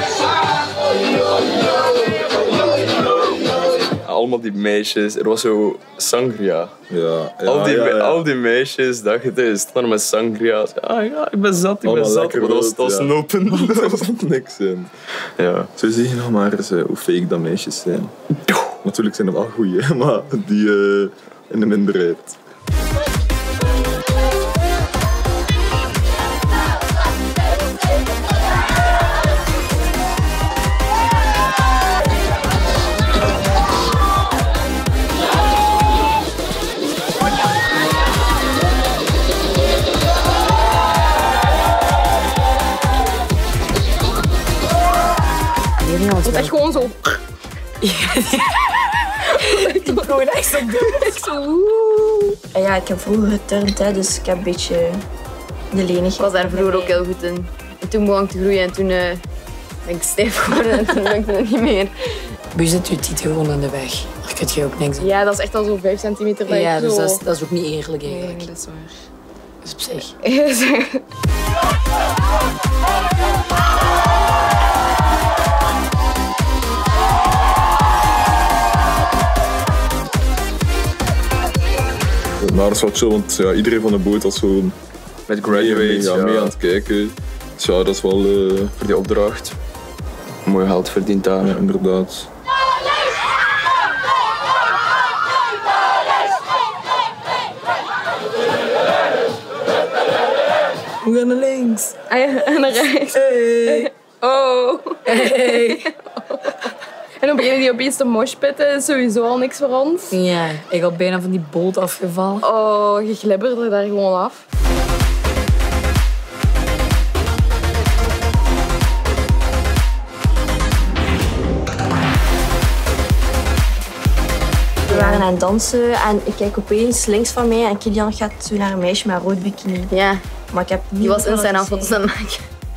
Die meisjes. Er was zo sangria. Ja, ja, al, die, ja, ja. al die meisjes dachten, stonden met sangria. Ah ja, ik ben zat, ik ben Allemaal zat. Maar dat was, ja. nopen. Daar zat niks in. Ja. Zo zie je nog maar eens eh, hoe fake dat meisjes zijn. Natuurlijk zijn er wel goeie, maar die eh, in de minderheid. Zo En ja, ik heb vroeger geturnd, hè, dus ik heb een beetje de lenigheid. Ik was daar vroeger ook heel goed in. En toen begon ik te groeien en toen eh, ben ik stijf geworden en toen lukte het niet meer. Nu zit je titel gewoon aan de weg. Daar kun je ook niks aan. Ja, dat is echt al zo 5 centimeter bij. Ja, dus dat is, dat is ook niet eerlijk eigenlijk. Nee, dat is waar. Dus op zich. Maar dat is wel chill, want ja, iedereen van de boot was zo Met mee, graduates, ja, ja, mee aan het kijken. Dus ja, dat is wel... eh, voor die opdracht. Mooi geld verdiend daar. ja, inderdaad. We gaan naar links. Ah ja, naar rechts. Oh. En dan beginnen die opeens te moshpitten. is sowieso al niks voor ons. Ja, ik had bijna van die boot afgevallen. Oh, je glibberde daar gewoon af. We waren aan het dansen en ik kijk opeens links van mij en Kilian gaat zo naar een meisje met een rood bikini. Ja, Maar ik heb niet die was Instagram gezien. foto's aan het maken.